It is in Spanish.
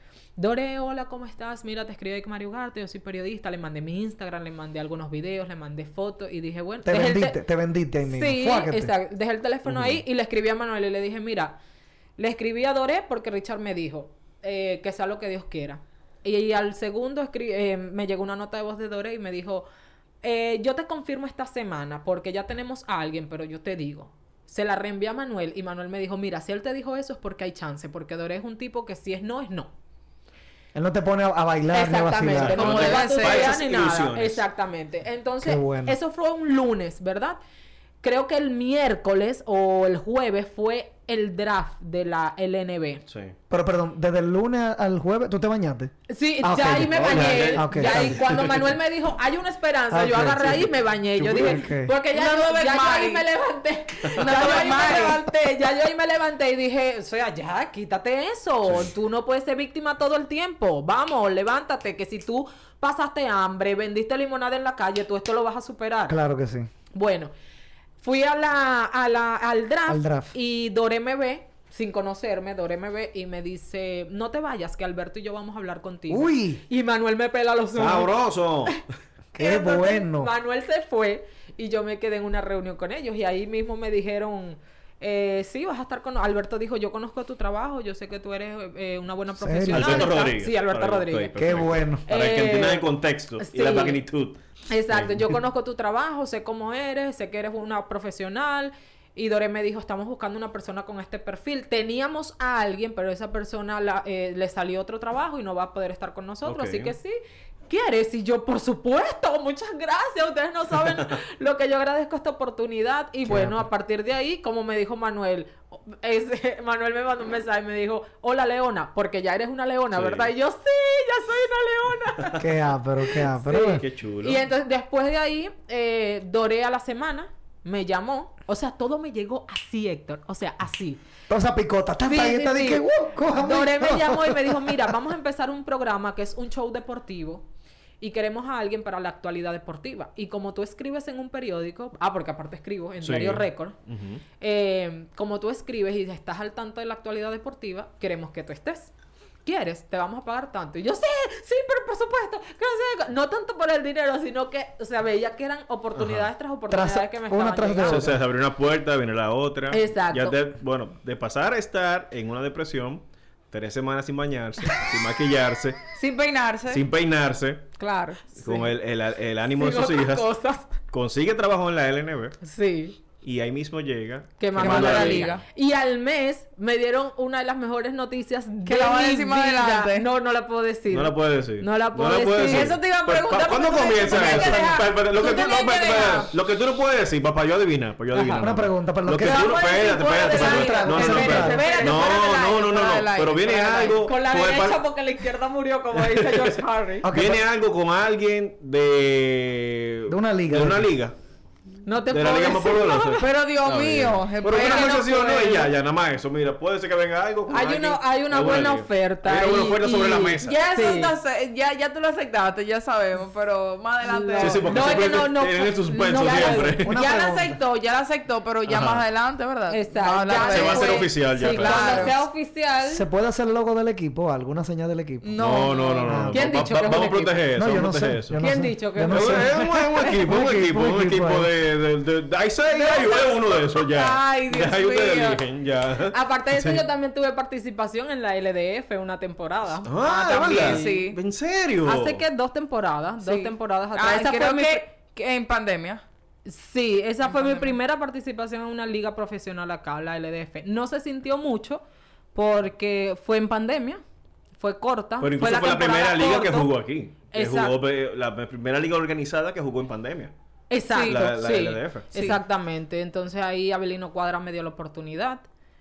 Dore, hola, ¿cómo estás? Mira, te escribí que Mario Ugarte, yo soy periodista, le mandé mi Instagram, le mandé algunos videos, le mandé fotos y dije, bueno, Te dejé el te- vendiste, te vendiste ahí mismo. Sí, Fuáquete. exacto. Dejé el teléfono ahí y le escribí a Manuel y le dije, mira, le escribí a Doré porque Richard me dijo eh, que sea lo que Dios quiera. Y, al segundo escri- eh, me llegó una nota de voz de Doré y me dijo, eh, yo te confirmo esta semana porque ya tenemos a alguien, pero yo te digo. Se la reenvié a Manuel y Manuel me dijo, mira, si él te dijo eso es porque hay chance, porque Doré es un tipo que si es no, es no. Él no te pone a, a bailar ni a Exactamente, vacilar. como No de te batutea falsas ni nada. ilusiones. Exactamente. Entonces, Qué bueno. eso fue un lunes, ¿verdad? Creo que el miércoles o el jueves fue el draft de la LNB. Sí. Pero perdón, desde el lunes al jueves, ¿tú te bañaste. Sí, Ah, ya ok, ahí ok, me ok, bañé. ok, ok, ya está ahí, bien. cuando Manuel me dijo, hay una esperanza, yo Ok, agarré sí. ahí y me bañé. Yo Ok. dije, porque ya, No lo ya, ves, yo ahí Mari. me levanté. No ya lo yo ves, ahí me Mari. levanté. Ya yo ahí me levanté y dije, o sea, ya, quítate eso. Tú no puedes ser víctima todo el tiempo. Vamos, levántate, que si tú pasaste hambre, vendiste limonada en la calle, tú esto lo vas a superar. Claro que sí. Bueno, fui a la, a la, al, draft Al draft. y Dore me ve, sin conocerme, Dore me ve y me dice, no te vayas, que Alberto y yo vamos a hablar contigo. Uy, Y Manuel me pela los ojos. ¡Sabroso! qué Entonces, bueno. Manuel se fue y yo me quedé en una reunión con ellos y ahí mismo me dijeron, eh, sí, vas a estar con... Alberto dijo, yo conozco tu trabajo, yo sé que tú eres eh, una buena ¿Serio? profesional. Alberto Está- Rodríguez. Sí, Alberto Para- Rodríguez. ok, Qué perfecto. bueno. Para que Eh, entiendan el contexto y la sí. magnitud. Exacto, yo conozco tu trabajo, sé cómo eres, sé que eres una profesional. Y Dore me dijo, estamos buscando una persona con este perfil. Teníamos a alguien, pero esa persona la- eh, le salió otro trabajo y no va a poder estar con nosotros. Así Ok. que sí, ¿quieres? Y yo, por supuesto, muchas gracias. Ustedes no saben lo que yo agradezco esta oportunidad. Y bueno, a partir de ahí, como me dijo Manuel, ese- Manuel me mandó un mensaje y me dijo, hola Leona, porque ya eres una leona, Sí. ¿verdad? Y yo, sí, ya soy una leona. Qué ápero, qué ápero. Sí. bueno. Qué chulo. Y entonces después de ahí, eh, Doré a la semana me llamó. O sea, todo me llegó así, Héctor. O sea, así. Toda esa picota. Está Sí, ahí, sí, está sí. dije, wow, cójame. Doré me llamó y me dijo, mira, vamos a empezar un programa que es un show deportivo y queremos a alguien para la actualidad deportiva. Y como tú escribes en un periódico, ah, porque aparte escribo en Sí. Diario Récord, Ujú. eh, como tú escribes y estás al tanto de la actualidad deportiva, queremos que tú estés. ¿Quieres? Te vamos a pagar tanto. Y yo, sí, sí, pero por supuesto. que no sé qué". No tanto por el dinero, sino que, o sea, veía que eran oportunidades tras oportunidades Tras- que me una estaban tras otra. llegando. O sea, se abrió una puerta, viene la otra. Exacto. Ya te- bueno, de pasar a estar en una depresión, tres semanas sin bañarse, sin maquillarse, Sin peinarse. sin peinarse, Claro. con el, el- el ánimo de Sin sus otras hijas, cosas. consigue trabajo en la LNB Sí. y ahí mismo llega. Que manda mandó la la liga. liga. Y al mes me dieron una de las mejores noticias Que de la voy a mi decir más vida. adelante. No, no la puedo decir. No la puedo decir. No la puedo decir. Eso te iba a Pero, preguntar, ¿cu- ¿Cuándo porque tú comienza tenías que eso? dejar. Pero, pero, lo, Tú que tú, no, tenías que espera, espera. dejar. lo que tú no puedes decir, papá, yo adivina. Pues yo adivino. Una pregunta, perdón, Lo que ¿qué tú se no puede decir espérate, fuera espérate, del espérate. aire? No, no, no, Espérate, espérate. espérate, No, fuera del no, aire, no, no, fuera no. del aire, Pero viene fuera del aire. algo. Con la el derecha par- porque la izquierda murió, como dice George Harry. Ok, Viene pues- algo con alguien de... De una liga, De de- una liga. No te De la puedo liga más decir poderosa. nada. Pero Dios Está bien. mío, Pero espera, una no conversación no puedo. es ya, ya, nada más eso. Mira, puede ser que venga algo con Hay alguien una- hay una de buena liga. oferta Hay una buena y- oferta sobre y- la mesa. Ya, eso Sí. no sé, ya, ya tú lo aceptaste, ya sabemos, pero más adelante. Sí, sí, porque No, es siempre que no, no, tienen el suspenso no, claro. siempre. Una ya la pregunta. aceptó, ya la aceptó, pero ya Ajá. más adelante, ¿verdad? Exacto. Más Ya adelante. Se va a hacer después- oficial ya, sí, claro. Cuando sea oficial. ¿Se puede hacer el logo del equipo? ¿Alguna señal del equipo? No, no, no, no. no. ¿Quién Va- dicho va- que es un Vamos a proteger eso. No, Vamos yo a no proteger sé. eso. yo no ¿Quién sé, dicho que yo no? no Eh, Es un- sé. es un, es un equipo, un equipo, un equipo ahí. de, de, de, de, de- hay seis, hay uno de esos ya. Ay, Dios ya, ahí ustedes mío. Ah, pues, eligen, ya. Aparte de eso, yo también tuve participación en la LDF una temporada. Ah, Ah, también, ¿verdad? sí. ¿En serio? Hace que dos temporadas, dos Sí. temporadas atrás. Ah, Esa creo fue mi que, que en pandemia. Sí, esa fue mi pandemia. primera participación en una liga profesional acá, la LDF. No se sintió mucho porque fue en pandemia, fue corta. Pero incluso fue la, temporada primera liga que corto. jugó aquí. Que Exacto. jugó, eh, la primera liga organizada que jugó en pandemia. Exacto, La- la sí. LDF. Sí. Exactamente. Entonces ahí Abelino Cuadra me dio la oportunidad.